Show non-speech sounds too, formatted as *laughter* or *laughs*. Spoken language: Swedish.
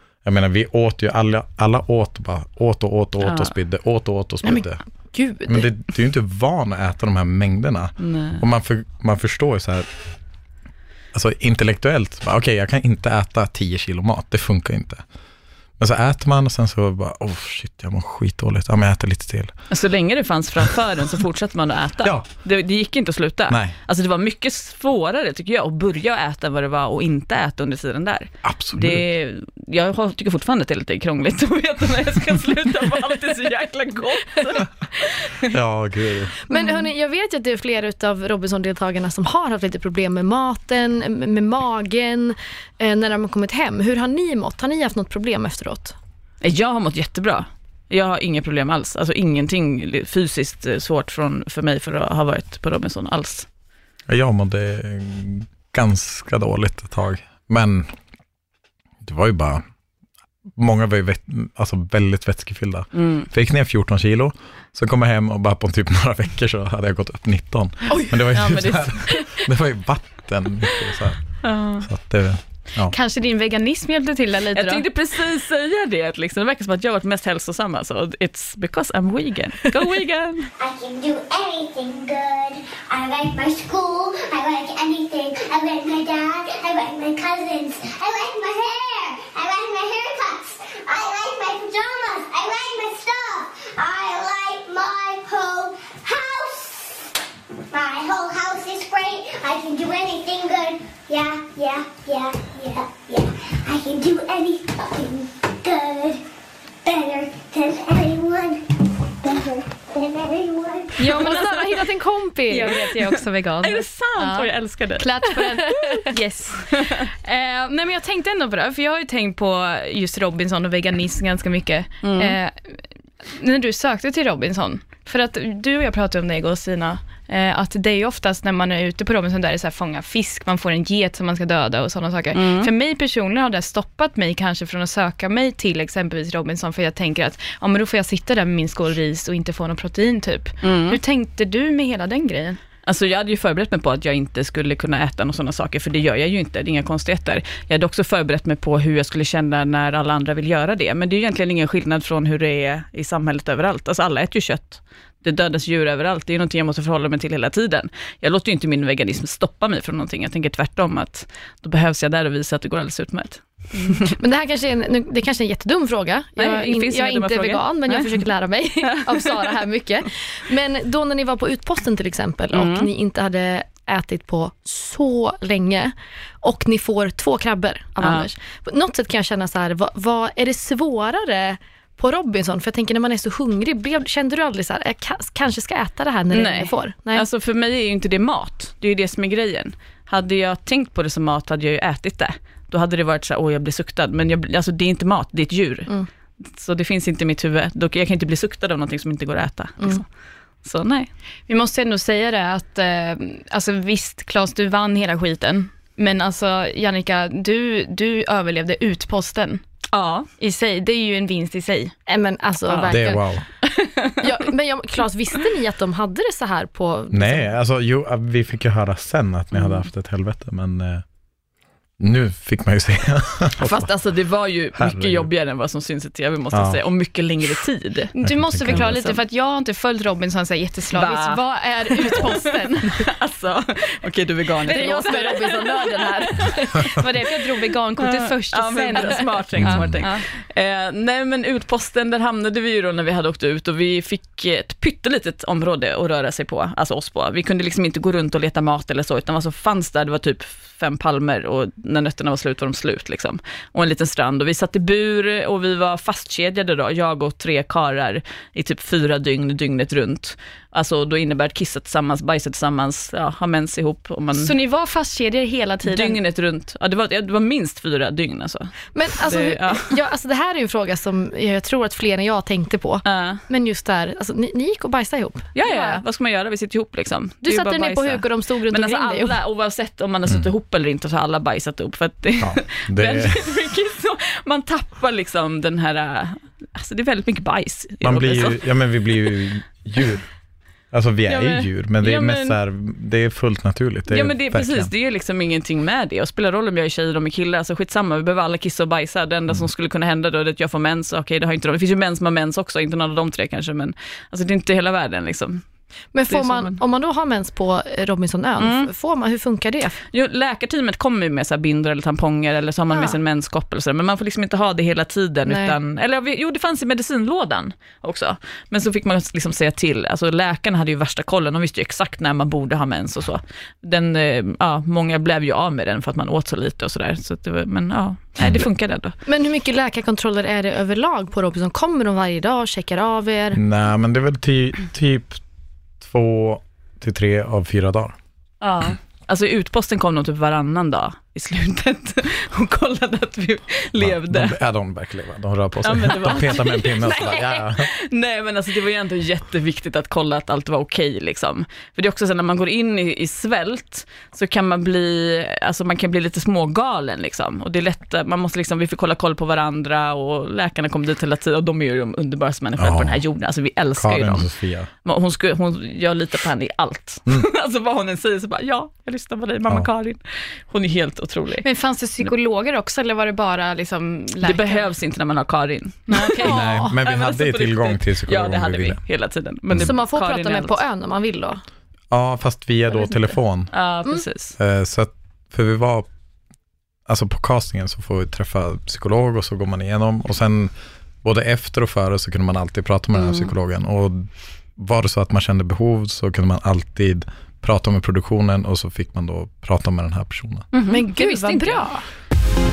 jag menar, vi åt ju, alla, alla åt bara, åt och åt och åt Ja. och spydde, åt och åt och spydde. Gud. Men det, du är ju inte van att äta de här mängderna. Nej. Och man, för, man förstår ju så här, alltså intellektuellt, bara, okej jag kan inte äta 10 kilo mat, det funkar inte. Men så äter man och sen så bara, oh shit, jag mår skitdåligt, ja men jag äter lite till. Så länge det fanns framför en så fortsatte man att äta. Ja. Det, det gick inte att sluta. Nej. Alltså det var mycket svårare tycker jag att börja äta än vad det var och inte äta under tiden där. Absolut. Det, jag har- tycker fortfarande att det är lite krångligt att veta när jag ska sluta för allt är så jäkla gott. Ja, gud. Men hörni, jag vet ju att det är flera av Robinson-deltagarna som har haft lite problem med maten, med magen, eh, när de har kommit hem. Hur har ni mått? Har ni haft något problem efteråt? Jag har mått jättebra. Jag har inga problem alls. Alltså ingenting fysiskt eh, svårt från, för mig för att ha varit på Robinson alls. Jag mådde ganska dåligt ett tag, men det var ju bara, många var ju vet, alltså väldigt vätskefyllda. Mm. Fick ner 14 kilo, så kom jag hem och bara på typ *laughs* några veckor så hade jag gått upp 19. Men det var ju, Ja, typ men det- så här, det var ju vatten mycket så här. Så att det, Kanske din veganism hjälpte till där lite Jag då? tänkte precis säga det, att liksom, det verkar som att jag har varit mest hälsosam alltså. It's because I'm vegan. Go vegan! I can do everything good. I like my school. I like anything. I like my dad. I like my cousins. I like my hair. I like my haircuts. I like my pajamas. I like my stuff. I like my whole house. My whole house is great. I can do anything good. Yeah, yeah, yeah, yeah, yeah. I can do anything than everyone. Better than everyone. Ja, men Sara har hittat en kompis. Jag vet, jag är också vegan. Är det sant? Ja. Oj, jag älskar dig. Klart på den. *laughs* Yes. Eh, nej men jag tänkte ändå på det, här, för jag har ju tänkt på just Robinson och veganism ganska mycket. Eh, när du sökte till Robinson, för att du och jag pratade om det igår Stina, eh, att det är ju oftast när man är ute på Robinson där det är så här fånga fisk, man får en get som man ska döda och sådana saker. För mig personligen har det stoppat mig kanske från att söka mig till exempelvis Robinson, för jag tänker att ja, men då får jag sitta där med min skål ris och inte få någon protein typ. Hur tänkte du med hela den grejen? Alltså jag hade ju förberett mig på att jag inte skulle kunna äta några sådana saker, för det gör jag ju inte, det är inga konstigheter. Jag hade också förberett mig på hur jag skulle känna när alla andra vill göra det, men det är ju egentligen ingen skillnad från hur det är i samhället överallt. Alltså alla äter ju kött. Det dödas djur överallt, det är ju någonting jag måste förhålla mig till hela tiden. Jag låter ju inte min veganism stoppa mig från någonting, jag tänker tvärtom att då behövs jag där och visa att det går alldeles utmärkt. Men det här kanske är en, nu- det kanske är en jättedum fråga. Nej, jag det är, in, finns jag är inga dumma inte frågor. vegan, men jag Nej. försöker *laughs* lära mig *laughs* av Sara här mycket. Men då när ni var på Utposten till exempel och Mm. ni inte hade ätit på så länge och ni får två krabbor av Ja. Anders. På något sätt kan jag känna så här, vad, vad är det svårare på Robinson? För jag tänker när man är så hungrig, blev, kände du aldrig så här, jag ka- kanske ska äta det här när jag inte får? Nej. Alltså för mig är ju inte det mat, det är ju det som är grejen. Hade jag tänkt på det som mat hade jag ju ätit det. Då hade det varit så här, åh jag blir suktad, men jag, blir- alltså, det är inte mat, det är ett djur. Så det finns inte i mitt huvud, Då, jag kan inte bli suktad av någonting som inte går att äta. Liksom. Så nej. Vi måste ändå säga det att, eh, alltså visst Claes, du vann hela skiten. Men alltså Jannica, du, du överlevde utposten Ja, i sig. Det är ju en vinst i sig. Nej, men alltså Det verkligen. är wow. Ja, men jag, Claes, visste ni att de hade det så här på... Nej, alltså jo, vi fick ju höra sen att ni Mm. hade haft ett helvete, men eh, nu fick man ju *laughs* se. fast alltså det var ju mycket Herregud. jobbigare än vad som syns i tv måste jag Ja. säga, och mycket längre *laughs* tid. Du måste tänker förklara mig. lite, för att jag har inte följt Robinson så här jätteslaviskt. Va? Vad är utposten? *laughs* Alltså, okej du är vegan. Det är jag som är Robinson-nörden *laughs* här. Det var därför jag drog vegankortet först och ja, sen. men, smart tänkt, smart tänkt. Ja. Eh, nej men utposten, där hamnade vi ju då när vi hade åkt ut och vi fick ett pyttelitet område att röra sig på, alltså oss på. Vi kunde liksom inte gå runt och leta mat eller så, utan vad som fanns där, det var typ fem palmer och när nötterna var slut var de slut liksom. Och en liten strand och vi satt i bur och vi var fastkedjade då, jag och tre karar i typ fyra dygn, dygnet runt. Alltså då innebär kissa tillsammans, bajsa tillsammans, ja, ha mens ihop. Och man... Så ni var fastkedjor hela tiden? Dygnet runt, ja, det, var, ja, det var minst fyra dygn alltså. Men alltså, Det- hur- ja. ja, alltså det här är ju en fråga som jag tror att fler än jag tänkte på. Ja. Men just där, alltså, ni, ni gick och bajsade ihop. Ja, ja, ja. vad ska man göra? Vi sitter ihop liksom. Det Du är ju satte bara dig ner på bajsa. huk och de stod runt Men alltså omkring dig. alla, oavsett om man har suttit ihop eller inte, så har alla bajsat ihop. För att det är Mm. Ja, det, väldigt mycket så, man tappar liksom den här, äh, alltså det är väldigt mycket bajs. i man blir ju, Robinson. ja men vi blir ju djur. Alltså vi är Ja, men- ju djur, men det är ja, mest men- så här, det är fullt naturligt. Ja men det är verkligen- precis, det är liksom ingenting med det. Och spelar roll om jag är tjej eller om jag är kille, alltså skitsamma, vi behöver alla kissa och bajsa. Det enda Mm. som skulle kunna hända då är att jag får mens, okej det har inte de. Det finns ju män som har mens också, inte någon av de tre kanske, men alltså det är inte hela världen liksom. Men det är Mm. så får man, man- om man då har mens på eh, Robinsonön, f- får man, hur funkar det? Jo, läkarteamet kommer ju med så här bindor eller tamponger eller så har man Ah. med sin menskopp eller så, där, men man får liksom inte ha det hela tiden. Nej. Utan, eller vi- jo, det fanns i medicinlådan också. Men så fick man liksom säga till, alltså läkarna hade ju värsta kollen, de visste ju exakt när man borde ha mens och så. Den, eh, ja, många blev ju av med den för att man åt så lite och sådär. Så att det var- men ja, nej, det funkade ändå. Men hur mycket läkarkontroller är det överlag på Robinson? Kommer de varje dag och checkar av er? Nej, men det är väl ty, typ två till tre av fyra dagar. Ja. Alltså i utposten kom de typ varannan dag i slutet *laughs* och kollade att vi levde. De, ja, de verkar leva, de rör på sig. Ja, men det var- De petar med en pinne och så bara, ja, ja. Nej men alltså det var ju ändå jätteviktigt att kolla att allt var okej liksom. För det är också så här, när man går in i, i svält så kan man bli, alltså man kan bli lite smågalen liksom. Och det är lätt, att- man måste liksom, vi fick hålla koll på varandra och läkarna kom dit hela tiden och de är ju de underbaraste människorna Ja. på den här jorden. Alltså vi älskar ju Karin och dem. Sofia. Men Hon skulle, hon, jag litar på henne i allt. *laughs* alltså vad hon än säger så bara, ja, jag lyssnar på dig, mamma Mm. Ja. Karin. Hon är helt otrolig. Men fanns det psykologer också eller var det bara liksom läkare? det behövs inte när man har Karin. Nej, okej. Nej, men vi Nej, hade alltså, ju på tillgång riktigt. till psykolog Ja, det om hade vi vi ville. hela tiden. Men det- Så man får Karin prata är alltså- med allt. på ön om man vill då? Ja, fast via då telefon. Ja, Mm. precis. Eh, Så att, för vi var, alltså på castingen så får vi träffa psykolog och så går man igenom och sen både efter och före så kunde man alltid prata med den Mm. här psykologen och var det så att man kände behov så kunde man alltid prata med produktionen och så fick man då Mm. prata med den här personen. Men gud visste vad inte bra!